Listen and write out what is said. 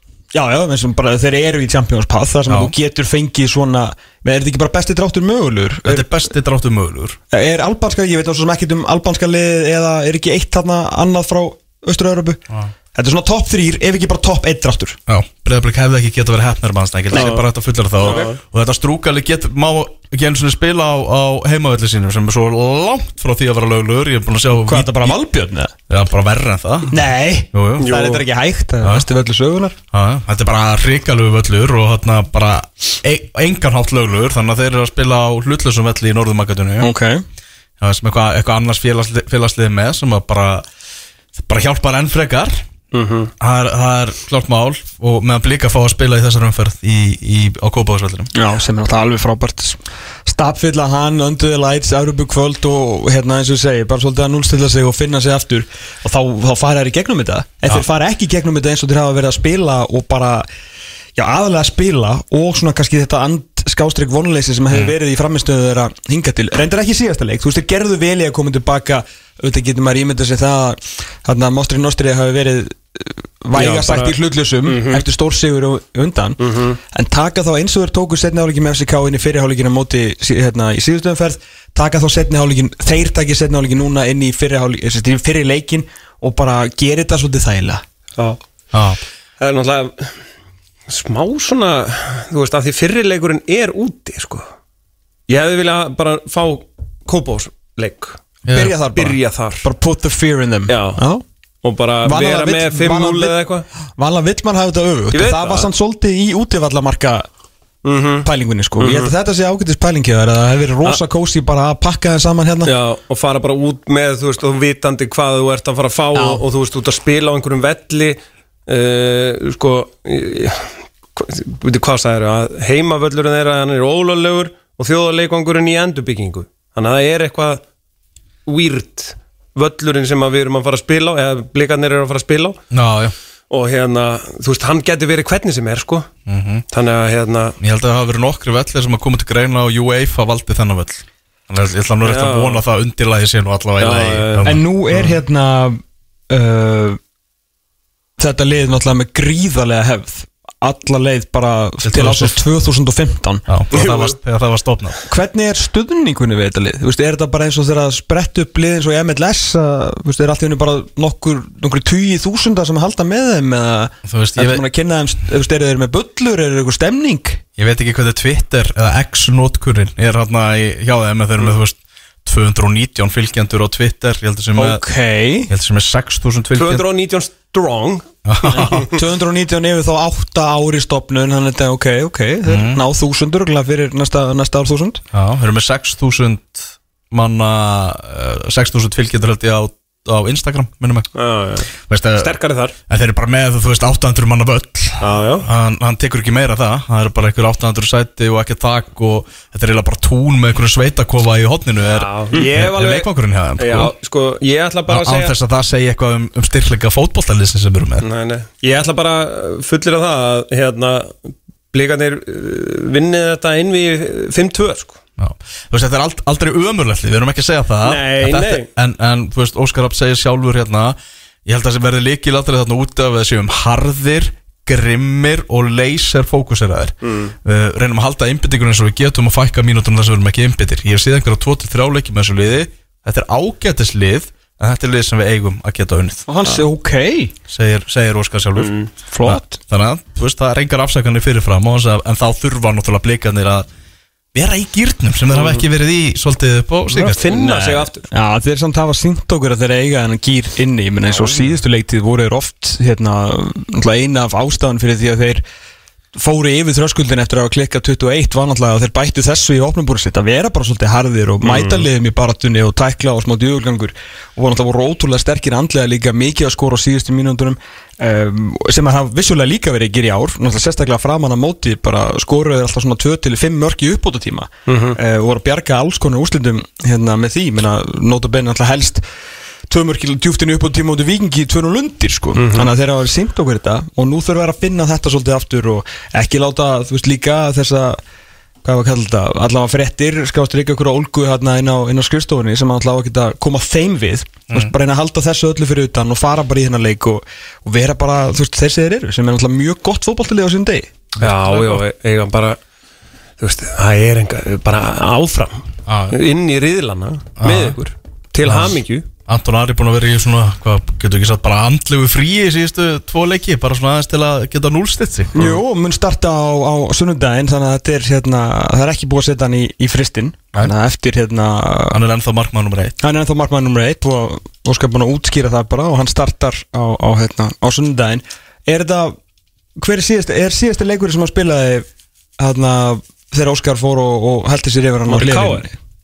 Já, já, bara þeir eru í Champions Path þar sem Já. þú getur fengið svona er þetta ekki bara besti dráttur mögulegur? Þetta er besti dráttu mögulegur. Er albanska, ég veit svo sem ekkert um albanska lið eða er ekki eitt þarna annað frá Östur-Európu Þetta er svona topp þrýr, ef ekki bara topp eitt dráttur. Já, Breiðablik hefði ekki getað verið hefnar mannstæk Það er bara þetta fullar þá Og þetta strúkali get, má ekki einu svona spila á, á heimavelli sínum sem er svo langt frá því að vera löglugur Ég er búin að sjá Hvað er þetta bara valbjörn eða? Já, bara verra en það. Nei, Jú, jú. það er þetta ekki hægt Það er bestu völlu sögunar þetta er bara hrikalegu völlur og þarna bara e engan hátt löglugur þannig að þeir eru að spila á hlutlusum velli í að bara, bara hjálpar enn frekar Mhm. það, er, það er klárt mál og meðan blika fá að spila í þessar umferð í, í, á Kópavásvöldunum Já, sem er alltaf alveg frábært. Stapfylla hann, önduði lights, Európu kvöld og hérna eins og segi, bara svolítið að núlstilla sig og finna sig aftur og þá, þá fara þær í gegnum þetta. En þeir fara ekki í gegnum þetta eins og þeir hafa verið að spila og bara, já aðalega að spila og svona kannski þetta and skástrík vonleysi sem hefur verið í framistöðu þeirra hinga til, reyndar ekki síðasta leik. Þú veist, þeir gerðu vel í að koma tilbaka. Auðvitað getur maður ímyndað sér það að þarna Mostri Nostri hafi verið væga Já, sagt í hlutlusum eftir stórsigur og undan. En taka þá eins og þeir tóku setni hálfleikin með FCK inn í fyrirhálfleikin á móti hérna, í síðustu umferð taka þá setni hálfleikin, þeir taki setni hálfleikin núna inn í fyrri, hálfleikin, fyrri leikin og bara gera þetta svolítið þægilega. Já. Já, Það er náttúrulega smá svona, þú veist, að því fyrrileikurinn er úti, sko. Ég hefði viljað bara fá kópásleik. byrja þar bara, Byrja þar. bara put the fear in them. Já. Og bara vera vill- með 5-0 vanalega eða eitthvað. Vanlega vill mann hafa þetta öfugt. Veit það var það. samt svolítið í útivallamarka Mhm. pælingunni sko. Ég held að þetta sé ágættis pælingi að það hefur verið rosa kósi bara að pakka það saman hérna. Já, og fara bara út með, þú veist, og vitandi hvað þú ert að fara að fá og, og þú veist, út að spila á einhverjum velli. Uh, sko veitir hvað það eru að heimavöllurinn þeirra, hann er ólöglegur og þjóðarleikvangurinn í endurbyggingu. Þannig að það er eitthvað weird völlurinn sem að við erum að fara að spila á eða blikarnir eru að fara að spila á. Já, já. Og hérna, þú veist, hann getur verið hvernig sem er, sko. Þannig að hérna Ég held að það hafa verið nokkri vellir sem að koma til greina og UEFA valdi þennan völl. Þannig að ég ætla nú rétt að vona það undirlæði sér nú allavega í Já. Þannig- En nú er hérna uh, Þetta lið náttúrulega með gríðarlega hefð Alla leið bara Til ásins 2000. 2015 Já, það var, þegar það var stofnað Hvernig er stuðningunni við þetta lið? Þú veist, er þetta bara eins og þegar að sprett upp lið eins og MLS að, þú veist, er allt í henni bara nokkur, nokkur tugi þúsunda sem halda með þeim eða Þú veist, ég er veit- þeim, þú veist, eru þeir með bullur, er þeir eitthvað stemning? Ég veit ekki hvernig Twitter eða X-notkurinn er hérna hjá þeim en þeir eru með, þú veist, 219 fylgjendur á Twitter Ég held að sem með, Ok. ég held að sem með 6000 fylgjendur. 219 strong. 219 yfir þá 8 ári stopnun þannig að þetta er ok, ok Mhm. ná þúsundur fyrir næsta, næsta ár þúsund. Já, þeir eru með 6000 manna, uh, 6000 fylgjendur held ég á, á Instagram, minnum að, sterkari þar. En þeir eru bara með, þú veist, 800 manna völl. Hann, hann tekur ekki meira það það er bara einhver 800 sæti og ekki þak og þetta er eiginlega bara tún með einhverju sveitakofa í hotninu er, Já, ég hef er, er alveg- leikvangurinn hjá þeim Já, sko. ég ætla bara án að segja þess að það segja eitthvað um, um styrkleika fótbolltaliðsin sem erum með nei, nei. Ég ætla bara fullir að það að hérna, blikarnir uh, vinnið þetta inn við 5-2 sko. Já. þú veist þetta er ald, aldrei ömurlegt við erum ekki að segja það Nei, nei. en, en þú veist Óskar Rapp segir sjálfur hérna ég held að það sem verði líkilatrið þarna úti af þessi um harðir grimmir og laser fókuseraðir mm. uh, reynum að halda einbyttingur eins og við getum að fækka mínútur þess að við erum ekki einbyttir ég hef síðan einhverja 2-3 leiki með þessu liði. Þetta er ágætis lið en þetta er lið sem við eigum að geta unnið. Og hann sé ok. Segir, segir Óskar sjálfur. Flott. Þannig að þú veist, það engar afsakanir fyrirfram og, að, en þá þurfa náttúrulega blikarnir að vera í gýrnum sem þeir hafa ekki verið í svolítið upp á síkast finna sig aftur. Já, þeir samt hafa sínt okkur að þeir eiga þennan gýr inni, ég menn eins og síðustu leiktið voru þeir oft, hérna, eina af ástæðan fyrir því að þeir fóru yfir þröskuldin eftir að hafa klikkað 21 var náttúrulega að þeir bættu þessu í opnumbúru sitt að vera bara svolítið harðir og mæta liðum í baratunni og tækla og smá djúvulgangur. Og voru náttúrulega voru ótrúlega sterkir andlega líka mikið að skora á síðustu mínúndunum um, sem að hafa vissulega líka verið að gera í ár náttúrulega sérstaklega framan að móti bara skoruðu þeir alltaf svona 2-5 mörk í uppbóta tíma uh, og voru að bjarga alls konar úslindum hérna með því, menna mörkil djúftinu upp á tíma út í vikingi í tvönu lundir sko. Þannig að þeir hafa verið sýnt okkur þetta og nú þurfum við að finna þetta svolítið aftur og ekki láta þú veist líka þessa hvað var að kalla þetta, allavega fréttir skástur ekki okkur á olgu hérna inn á, inn á skrifstofunni sem allavega geta koma þeim við. Mm. bara reyna að halda þessu öllu fyrir utan og fara bara í þennan leik og, og vera bara þú veist þessi þeir eru sem er allavega mjög gott fótballtilið á sín degi. Já, já, eiga bara Þú veist, það er enga, bara áfram Já. Inn í riðlana Með ykkur Til hamingju Anton Ari búin að vera í svona, hvað getur ekki satt bara andlegu fríi í síðustu tvo leiki bara svona aðeins til að geta núlstitt sig. Jú, mun starta á, á sunnudaginn þannig að þetta er hérna, það er ekki búið að setja hann í, í fristin þannig að eftir hérna hann er ennþá markmann nummer 1 hann er ennþá markmann nummer 1 og Óskar er búin að útskýra það bara og hann startar á, á, hérna, á sunnudaginn. Er þetta, hver er síðast er síðasti leikurinn sem hann spilaði hérna, þegar Óskar fór og, og heldur sér yfir hann á hliðinni?